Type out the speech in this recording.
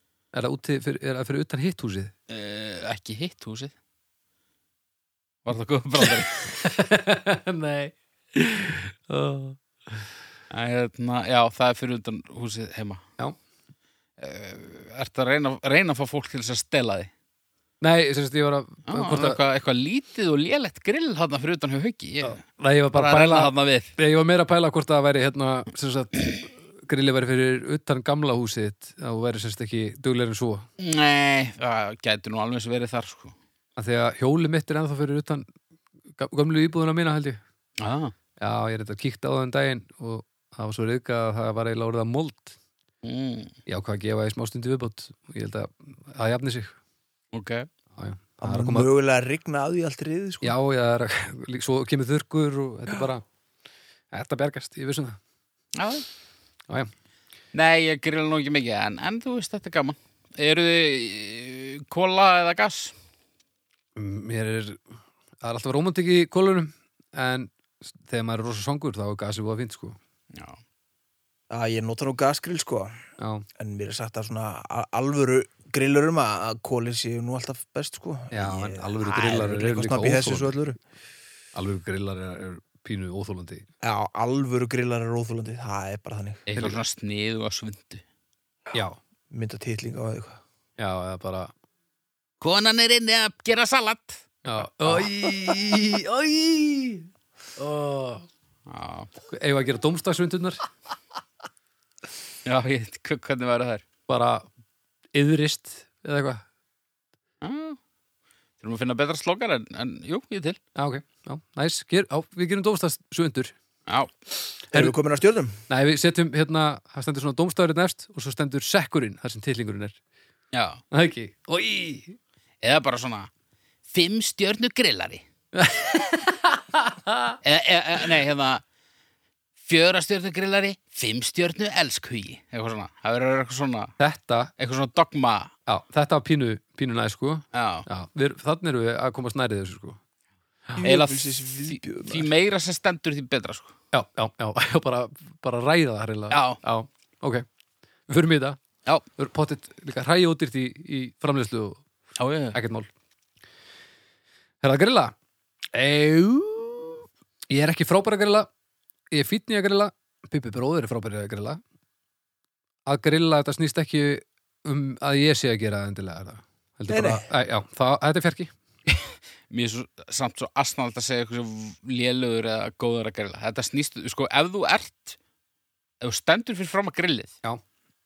Er það, úti, fyrir, er það fyrir utan hitt húsið? uh, ekki hitt húsið var það góð bráður Nei oh. hérna, já það er fyrir undan húsið heima Já. uh, ert að reyna, reyna að fá fólk til þess að stela því Nei, sem sagt ég var að Já, hvort að- eitthvað, eitthvað lítið og lélegt grill hann fyrir utan hjá hauki ég, Nei, ég var bara bara að að reyna pæla hann við Ég ég var meira að pæla hvort það væri hérna sem sagt grilli væri fyrir utan gamla húsið þitt, að þú væri sem sagt ekki dugleir en svo nei, það gæti nú alveg eins verið þar sko. að því að hjóli mitt er ennþá fyrir utan gam- gömlu íbúðuna mína held ég ah. Já, ég er þetta kíkt á það um daginn og það var svo reyðka að það var eiginlega orðið að mold mm, Já, hvað að gefa í smástundu viðbót og ég held að það jafni sig ok Já, já, það er Það að er koma mögulega að rigna að því allt riðið, sko. Já, já, það er að, lík- svo kemur þurrkur og þetta er bara Þetta bergast, ég vissum það Já. Já, já. Nei, ég grilla nú ekki mikið, en, en þú veist, þetta er gaman. Eru þið kóla eða gas? Mér er, það er alltaf rómantik í kólunum en s- þegar maður er rosa svangur þá er gasið búið að fínt sko Já. Já, ég nota nú gasgrill, sko. Já, En mér er sagt að svona a- alvöru grillurum að að kólið séu nú alltaf best, sko. Já, Ég- en alvöru Það grillar eru örugglega eitthvað líka snabb í þessu óþolandi. svo allur. alveg grillar er, er pínu óþólandi Já, alvöru grillar er óþúlandi. Það er bara þannig. Eitthvað svona sniðu og svundu. Já, Mynda titling á eitthvað. já, eða bara Konan er inni að gera salat. Já, oi, oi Ó, Já, eigum við að gera domstagsvindunar Já ég veit hva- hvernig væri það er. bara yðrist eða eitthvað Þurfum að finna betra slokar, en, en jú, ég er til. Já, ok, já, næs, Ger, á, við gerum domstagsvindur Já, Erum við komin að stjórnum? Nei, við setjum hérna, það stendur svona domstagurinn efst og svo stendur sekkurinn, þar sem tillingurinn er já. Það er ekki, oi Eða bara svona, fimm stjörnu grillari. e, e, e, nei, hérna, fjöra stjörnu grillari, fimm stjörnu elskhugi. Eitthvað svona. Það verður eitthvað svona, Þetta, eitthvað svona dogma já, þetta var pínu, pínu næs sko Já, Já, við, þannig erum við að koma snærið þessu sko eiginlega Jöfnlsins því, viðbjóður, því maður. meira sem stendur því betra sko. Já, já, já, já bara, bara ræða það reyla Já. já, ok, við förum í þetta Já, Við erum pottitt líka hræði ódýrt í, í framleiðslu og já, já, já. ekkert mál Herra að grilla Eú Ég er ekki frábæra grilla Ég er fínn í að grilla Pippi bróður er frábærið að grilla að grilla þetta snýst ekki um að ég sé að gera það endilega það. Nei, heldur bara, Æ, já, það, þetta er fjarki Mér er svo, samt svo asnald að segja eitthvað sem lélögur eða góður að grilla. Þetta snýst, sko, ef þú ert, ef þú stendur fyrir fram að grillið, já,